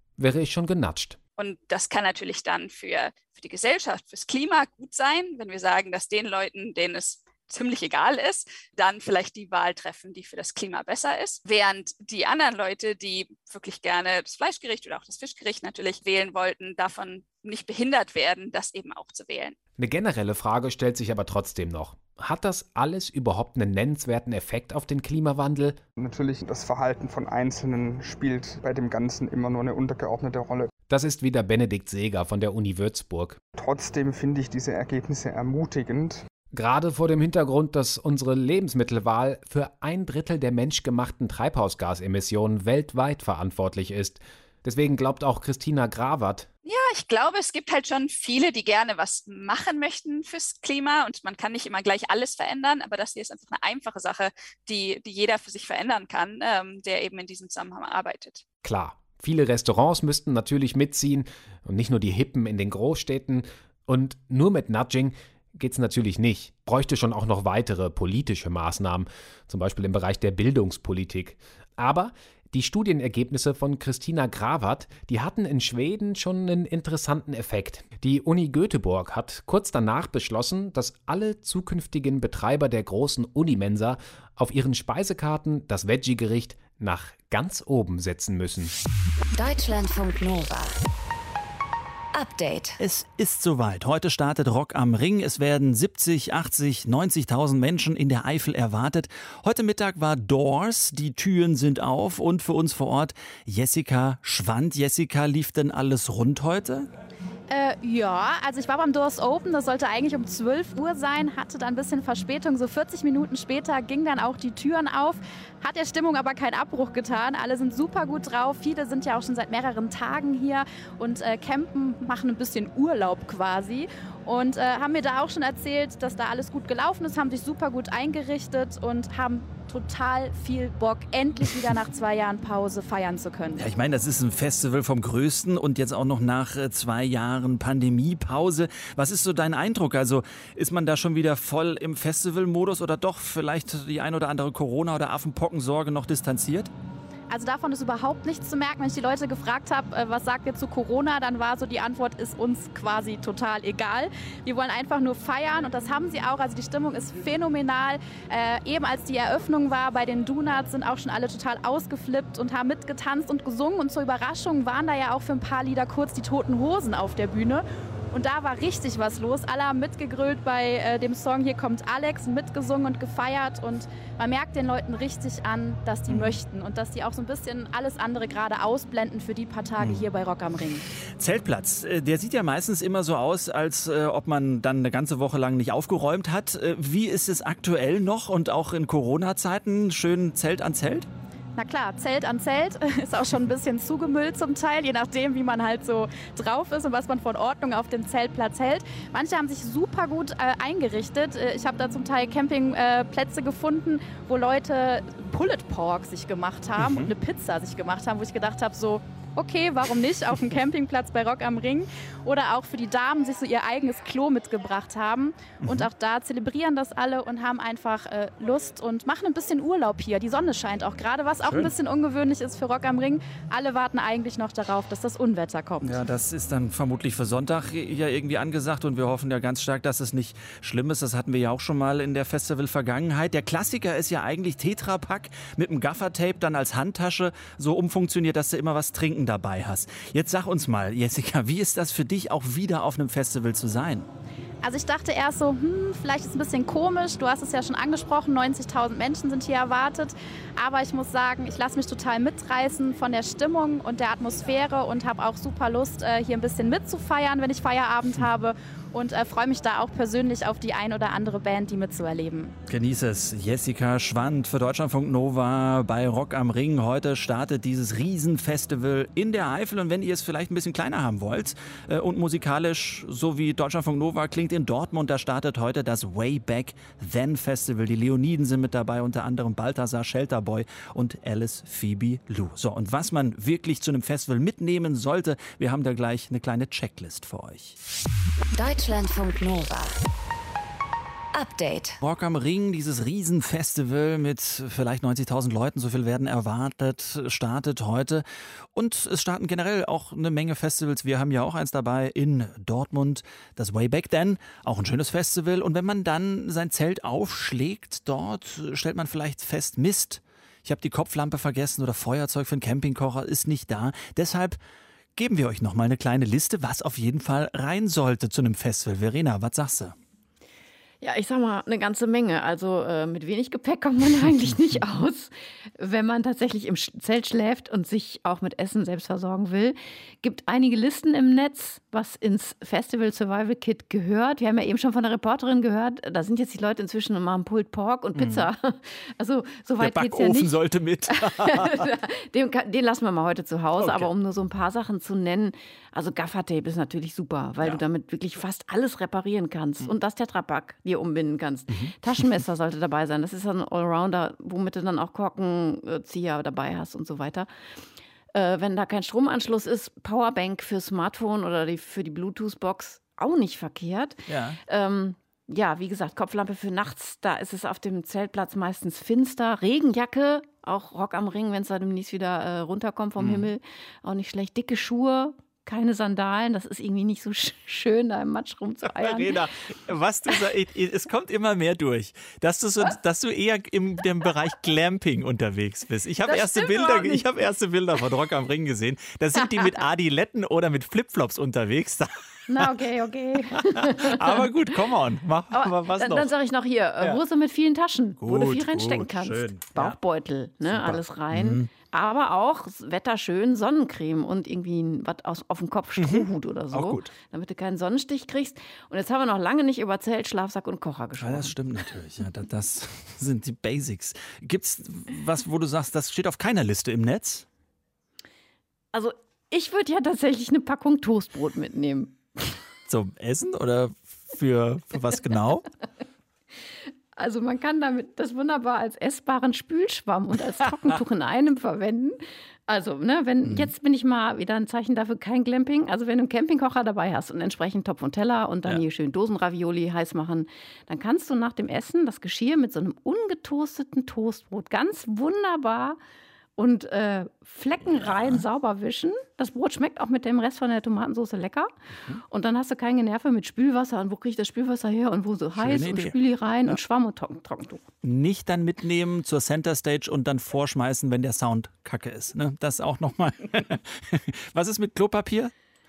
wäre ich schon genatscht. Und das kann natürlich dann für, für die Gesellschaft, fürs Klima gut sein, wenn wir sagen, dass den Leuten, denen es ziemlich egal ist, dann vielleicht die Wahl treffen, die für das Klima besser ist. Während die anderen Leute, die wirklich gerne das Fleischgericht oder auch das Fischgericht natürlich wählen wollten, davon nicht behindert werden, das eben auch zu wählen. Eine generelle Frage stellt sich aber trotzdem noch. Hat das alles überhaupt einen nennenswerten Effekt auf den Klimawandel? Natürlich, das Verhalten von Einzelnen spielt bei dem Ganzen immer nur eine untergeordnete Rolle. Das ist wieder Benedikt Seeger von der Uni Würzburg. Trotzdem finde ich diese Ergebnisse ermutigend. Gerade vor dem Hintergrund, dass unsere Lebensmittelwahl für ein Drittel der menschgemachten Treibhausgasemissionen weltweit verantwortlich ist. Deswegen glaubt auch Christina Grawert. Ja, ich glaube, es gibt halt schon viele, die gerne was machen möchten fürs Klima und man kann nicht immer gleich alles verändern, aber das hier ist einfach eine einfache Sache, die, die jeder für sich verändern kann, ähm, der eben in diesem Zusammenhang arbeitet. Klar, Viele Restaurants müssten natürlich mitziehen und nicht nur die Hippen in den Großstädten. Und nur mit Nudging geht es natürlich nicht. Bräuchte schon auch noch weitere politische Maßnahmen, zum Beispiel im Bereich der Bildungspolitik. Aber die Studienergebnisse von Christina Grawat, die hatten in Schweden schon einen interessanten Effekt. Die Uni Göteborg hat kurz danach beschlossen, dass alle zukünftigen Betreiber der großen Unimensa auf ihren Speisekarten das Veggie-Gericht nach ganz oben setzen müssen. Deutschlandfunk Nova. Update. Es ist soweit. Heute startet Rock am Ring. Es werden 70, 80, 90.000 Menschen in der Eifel erwartet. Heute Mittag war Doors. Die Türen sind auf und für uns vor Ort Jessica Schwand. Jessica, lief denn alles rund heute? Äh, ja, also ich war beim Doors Open, das sollte eigentlich um 12 Uhr sein, hatte dann ein bisschen Verspätung. So 40 Minuten später gingen dann auch die Türen auf. Hat der Stimmung aber keinen Abbruch getan. Alle sind super gut drauf. Viele sind ja auch schon seit mehreren Tagen hier und äh, campen, machen ein bisschen Urlaub quasi. Und äh, haben mir da auch schon erzählt, dass da alles gut gelaufen ist, haben sich super gut eingerichtet und haben total viel Bock, endlich wieder nach zwei Jahren Pause feiern zu können. Ja, ich meine, das ist ein Festival vom Größten und jetzt auch noch nach äh, zwei Jahren Pandemiepause. Was ist so dein Eindruck? Also ist man da schon wieder voll im Festivalmodus oder doch vielleicht die ein oder andere Corona- oder Affenpockensorge noch distanziert? Also davon ist überhaupt nichts zu merken. Wenn ich die Leute gefragt habe, äh, was sagt ihr zu Corona, dann war so die Antwort, ist uns quasi total egal. Wir wollen einfach nur feiern und das haben sie auch. Also die Stimmung ist phänomenal. Äh, eben als die Eröffnung war bei den Donuts, sind auch schon alle total ausgeflippt und haben mitgetanzt und gesungen. Und zur Überraschung waren da ja auch für ein paar Lieder kurz die toten Hosen auf der Bühne. Und da war richtig was los. Alle haben mitgegrölt bei äh, dem Song Hier kommt Alex, mitgesungen und gefeiert. Und man merkt den Leuten richtig an, dass die mhm. möchten und dass die auch so ein bisschen alles andere gerade ausblenden für die paar Tage mhm. hier bei Rock am Ring. Zeltplatz, äh, der sieht ja meistens immer so aus, als äh, ob man dann eine ganze Woche lang nicht aufgeräumt hat. Äh, wie ist es aktuell noch und auch in Corona-Zeiten schön Zelt an Zelt? Na klar, Zelt an Zelt ist auch schon ein bisschen zugemüllt zum Teil, je nachdem, wie man halt so drauf ist und was man von Ordnung auf dem Zeltplatz hält. Manche haben sich super gut äh, eingerichtet. Äh, ich habe da zum Teil Campingplätze äh, gefunden, wo Leute Pulled Pork sich gemacht haben mhm. und eine Pizza sich gemacht haben, wo ich gedacht habe, so, okay, warum nicht, auf dem Campingplatz bei Rock am Ring. Oder auch für die Damen sich so ihr eigenes Klo mitgebracht haben. Und mhm. auch da zelebrieren das alle und haben einfach äh, Lust und machen ein bisschen Urlaub hier. Die Sonne scheint auch gerade, was auch ein bisschen ungewöhnlich ist für Rock am Ring. Alle warten eigentlich noch darauf, dass das Unwetter kommt. Ja, das ist dann vermutlich für Sonntag ja irgendwie angesagt und wir hoffen ja ganz stark, dass es nicht schlimm ist. Das hatten wir ja auch schon mal in der Festival-Vergangenheit. Der Klassiker ist ja eigentlich Tetrapack mit einem Gaffertape dann als Handtasche so umfunktioniert, dass du immer was trinken dabei hast. Jetzt sag uns mal, Jessica, wie ist das für dich auch wieder auf einem Festival zu sein? Also ich dachte erst so, hm, vielleicht ist es ein bisschen komisch. Du hast es ja schon angesprochen, 90.000 Menschen sind hier erwartet. Aber ich muss sagen, ich lasse mich total mitreißen von der Stimmung und der Atmosphäre und habe auch super Lust, äh, hier ein bisschen mitzufeiern, wenn ich Feierabend habe und äh, freue mich da auch persönlich auf die ein oder andere Band, die mitzuerleben. Genieße es. Jessica Schwand für Deutschlandfunk Nova bei Rock am Ring. Heute startet dieses Riesenfestival in der Eifel und wenn ihr es vielleicht ein bisschen kleiner haben wollt äh, und musikalisch so wie Deutschlandfunk Nova klingt in Dortmund, da startet heute das Way Back Then Festival. Die Leoniden sind mit dabei, unter anderem Balthasar Shelterboy und Alice Phoebe Lou. So, und was man wirklich zu einem Festival mitnehmen sollte, wir haben da gleich eine kleine Checklist für euch. Deutschlandfunk Nova. Update. Rock am Ring, dieses Riesenfestival mit vielleicht 90.000 Leuten, so viel werden erwartet, startet heute. Und es starten generell auch eine Menge Festivals. Wir haben ja auch eins dabei in Dortmund, das Way Back Then, auch ein schönes Festival. Und wenn man dann sein Zelt aufschlägt, dort stellt man vielleicht fest, Mist, ich habe die Kopflampe vergessen oder Feuerzeug für einen Campingkocher ist nicht da. Deshalb geben wir euch noch mal eine kleine Liste, was auf jeden Fall rein sollte zu einem Festival. Verena, was sagst du? Ja, ich sag mal, eine ganze Menge. Also äh, mit wenig Gepäck kommt man eigentlich nicht aus, wenn man tatsächlich im Zelt schläft und sich auch mit Essen selbst versorgen will. Gibt einige Listen im Netz, was ins Festival Survival Kit gehört. Wir haben ja eben schon von der Reporterin gehört, da sind jetzt die Leute inzwischen und machen Pulled Pork und Pizza. Mhm. Also so weit der geht's ja nicht. sollte mit. den, den, lassen wir mal heute zu Hause, okay. aber um nur so ein paar Sachen zu nennen. Also Gaffertape ist natürlich super, weil ja. du damit wirklich fast alles reparieren kannst. Mhm. Und das Tetrapack dir umbinden kannst. Mhm. Taschenmesser sollte dabei sein. Das ist ein Allrounder, womit du dann auch Korkenzieher dabei hast und so weiter. Äh, wenn da kein Stromanschluss ist, Powerbank für Smartphone oder die, für die Bluetooth-Box auch nicht verkehrt. Ja. Ähm, ja, wie gesagt, Kopflampe für nachts, da ist es auf dem Zeltplatz meistens finster. Regenjacke, auch Rock am Ring, wenn es da demnächst wieder äh, runterkommt vom mhm. Himmel, auch nicht schlecht. Dicke Schuhe, keine Sandalen. Das ist irgendwie nicht so schön, da im Matsch rumzueiern. Reda, was du sagst, es kommt immer mehr durch, dass du, so, dass du eher im dem Bereich Glamping unterwegs bist. Ich habe erste Bilder, ich habe erste Bilder von Rock am Ring gesehen. Da sind die mit Adiletten oder mit Flipflops unterwegs. Na, okay, okay. aber gut, come on. Mach aber was dann, noch. Dann sage ich noch hier, äh, ja. Hose mit vielen Taschen, gut, wo du viel reinstecken gut, kannst. Schön. Bauchbeutel, ja. ne, alles rein. Mhm aber auch wetterschön Sonnencreme und irgendwie was auf dem Kopf, mhm. Strohhut mhm. oder so, auch gut. damit du keinen Sonnenstich kriegst. Und jetzt haben wir noch lange nicht über Zelt, Schlafsack und Kocher gesprochen. Ja, das stimmt natürlich. Ja, das sind die Basics. Gibt es was, wo du sagst, das steht auf keiner Liste im Netz? Also ich würde ja tatsächlich eine Packung Toastbrot mitnehmen. Zum Essen oder für, für was genau? Also man kann damit das wunderbar als essbaren Spülschwamm und als Trockentuch in einem verwenden. Also, ne, wenn, mhm. jetzt bin ich mal wieder ein Zeichen dafür, kein Glamping. Also, wenn du einen Campingkocher dabei hast und entsprechend Topf und Teller und dann ja. hier schön Dosenravioli heiß machen, dann kannst du nach dem Essen das Geschirr mit so einem ungetoasteten Toastbrot ganz wunderbar und äh, Flecken rein sauber wischen. Das Brot schmeckt auch mit dem Rest von der Tomatensauce lecker. Mhm. Und dann hast du keine Nerven mit Spülwasser. Und wo kriege ich das Spülwasser her und wo so Schöne heiß Idee. und Spüli rein ja. und Schwamm und Trocken Trockentuch. Nicht dann mitnehmen zur Center Stage und dann vorschmeißen, wenn der Sound kacke ist. Ne? Das auch nochmal. Was ist mit Klopapier?